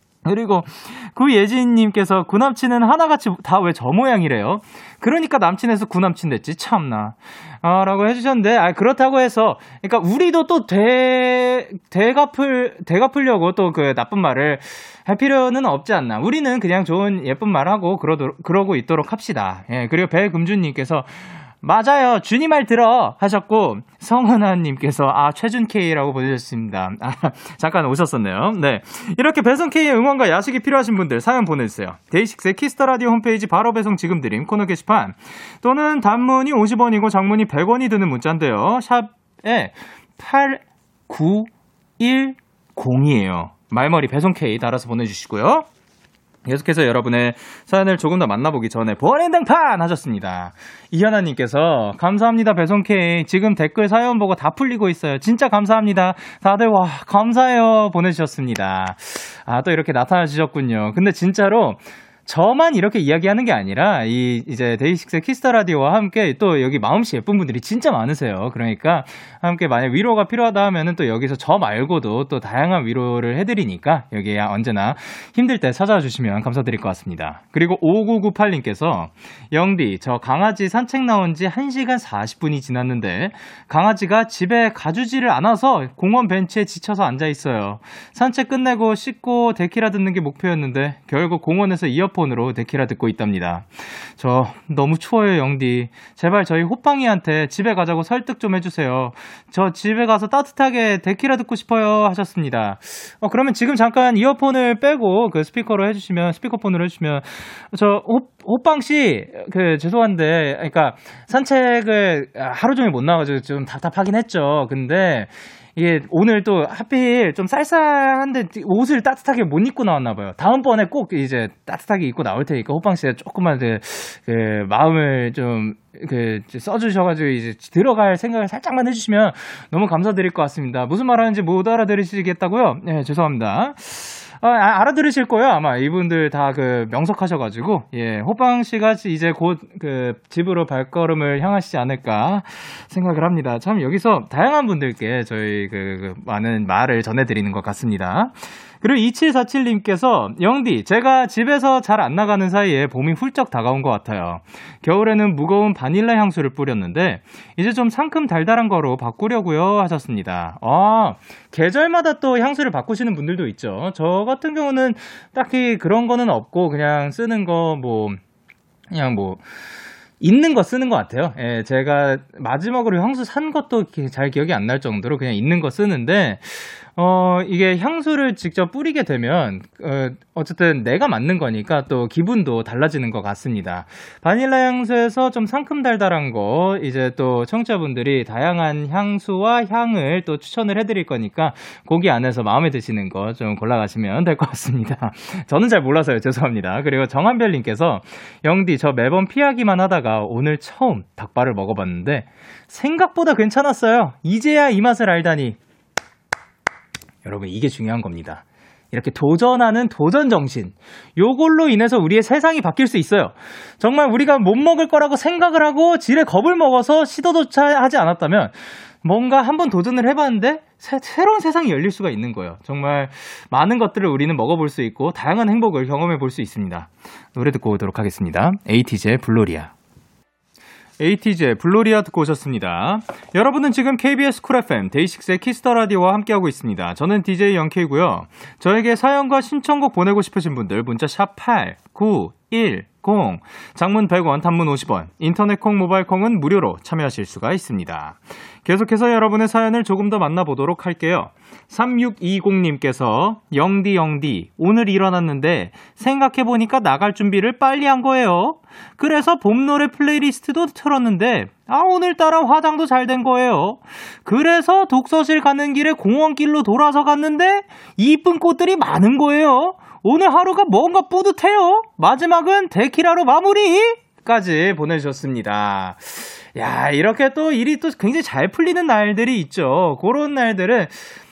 그리고 구예진님께서 구남친은 하나같이 다 왜 저 모양이래요? 그러니까 남친에서 구남친 됐지 참나 아라고 해주셨는데 아 그렇다고 해서 그러니까 우리도 또대 대갚을 대갚으려고 또 그 나쁜 말을 할 필요는 없지 않나 우리는 그냥 좋은 예쁜 말하고 그러도 그러고 있도록 합시다 예 그리고 배금준님께서 맞아요. 준이 말 들어 하셨고 성은아님께서 아 최준 K라고 보내주셨습니다. 아, 잠깐 오셨었네요. 네 이렇게 배송 K의 응원과 야식이 필요하신 분들 사연 보내주세요. 데이식스의 키스터 라디오 홈페이지 바로 배송 지금 드림 코너 게시판 또는 단문이 50원이고 장문이 100원이 드는 문자인데요. 샵에 8910이에요. 말머리 배송 K 달아서 보내주시고요. 계속해서 여러분의 사연을 조금 더 만나보기 전에 보안의 등판 하셨습니다. 이현아님께서 감사합니다 배송K 지금 댓글 사연 보고 다 풀리고 있어요. 진짜 감사합니다. 다들 와 감사해요 보내주셨습니다. 아 또 이렇게 나타나 주셨군요. 근데 진짜로 저만 이렇게 이야기하는 게 아니라 이 이제 데이식스의 키스터 라디오와 함께 또 여기 마음씨 예쁜 분들이 진짜 많으세요. 그러니까 함께 만약 위로가 필요하다 하면은 또 여기서 저 말고도 또 다양한 위로를 해드리니까 여기에 언제나 힘들 때 찾아와 주시면 감사드릴 것 같습니다. 그리고 5998님께서 영디 저 강아지 산책 나온 지 1시간 40분이 지났는데 강아지가 집에 가주지를 않아서 공원 벤치에 지쳐서 앉아 있어요. 산책 끝내고 씻고 데키라 듣는 게 목표였는데 결국 공원에서 이어폰으로 데키라 듣고 있답니다. 저 너무 추워요, 영디. 제발 저희 호빵이한테 집에 가자고 설득 좀 해주세요. 저 집에 가서 따뜻하게 데키라 듣고 싶어요 하셨습니다. 어, 그러면 지금 잠깐 이어폰을 빼고 그 스피커로 해주시면 스피커폰으로 해주시면 저 호, 호빵 씨그 죄송한데 그러니까 산책을 하루 종일 못 나가지고 좀 답답하긴 했죠. 근데 이게 오늘 또 하필 좀 쌀쌀한데 옷을 따뜻하게 못 입고 나왔나 봐요. 다음번에 꼭 이제 따뜻하게 입고 나올 테니까 호빵 씨가 조금만 이제 그 마음을 좀 그 써주셔가지고 이제 들어갈 생각을 살짝만 해주시면 너무 감사드릴 것 같습니다. 무슨 말하는지 못 알아들으시겠다고요? 네 죄송합니다. 아, 아, 알아들으실 거예요 아마 이분들 다 그 명석하셔가지고 예 호빵 씨가 이제 곧 그 집으로 발걸음을 향하시지 않을까 생각을 합니다. 참 여기서 다양한 분들께 저희 그, 그 많은 말을 전해드리는 것 같습니다. 그리고 2747님께서 영디 제가 집에서 잘 안 나가는 사이에 봄이 훌쩍 다가온 것 같아요. 겨울에는 무거운 바닐라 향수를 뿌렸는데 이제 좀 상큼 달달한 거로 바꾸려고요 하셨습니다. 아 계절마다 또 향수를 바꾸시는 분들도 있죠. 저 같은 경우는 딱히 그런 거는 없고 그냥 쓰는 거 뭐 그냥 뭐 있는 거 쓰는 것 같아요. 예, 제가 마지막으로 향수 산 것도 기- 잘 기억이 안 날 정도로 그냥 있는 거 쓰는데, 어, 이게 향수를 직접 뿌리게 되면, 어, 어쨌든 내가 맞는 거니까 또 기분도 달라지는 것 같습니다. 바닐라 향수에서 좀 상큼달달한 거, 이제 또 청취자분들이 다양한 향수와 향을 또 추천을 해드릴 거니까, 고기 안에서 마음에 드시는 거 좀 골라가시면 될 것 같습니다. 저는 잘 몰라서요. 죄송합니다. 그리고 정한별님께서, 영디 저 매번 피하기만 하다가 오늘 처음 닭발을 먹어봤는데 생각보다 괜찮았어요. 이제야 이 맛을 알다니. 여러분 이게 중요한 겁니다. 이렇게 도전하는 도전 정신. 요걸로 인해서 우리의 세상이 바뀔 수 있어요. 정말 우리가 못 먹을 거라고 생각을 하고 지레 겁을 먹어서 시도조차 하지 않았다면 뭔가 한번 도전을 해봤는데 새, 새로운 세상이 열릴 수가 있는 거예요. 정말 많은 것들을 우리는 먹어볼 수 있고 다양한 행복을 경험해 볼 수 있습니다. 노래 듣고 오도록 하겠습니다. 에이티즈의 블로리아. 에이티즈의 블로리아 듣고 오셨습니다. 여러분은 지금 KBS 쿨 FM 데이식스의 키스터 라디오와 함께하고 있습니다. 저는 DJ 영케이고요. 저에게 사연과 신청곡 보내고 싶으신 분들 문자 샵 8, 9, 1, 0 장문 100원, 단문 50원, 인터넷 콩, 모바일 콩은 무료로 참여하실 수가 있습니다. 계속해서 여러분의 사연을 조금 더 만나보도록 할게요. 3620님께서 영디 영디 오늘 일어났는데 생각해보니까 나갈 준비를 빨리 한 거예요. 그래서 봄 노래 플레이리스트도 틀었는데 아 오늘따라 화장도 잘 된 거예요. 그래서 독서실 가는 길에 공원길로 돌아서 갔는데 이쁜 꽃들이 많은 거예요. 오늘 하루가 뭔가 뿌듯해요. 마지막은 데키라로 마무리! 까지 보내주셨습니다. 야, 이렇게 또 일이 또 굉장히 잘 풀리는 날들이 있죠. 그런 날들은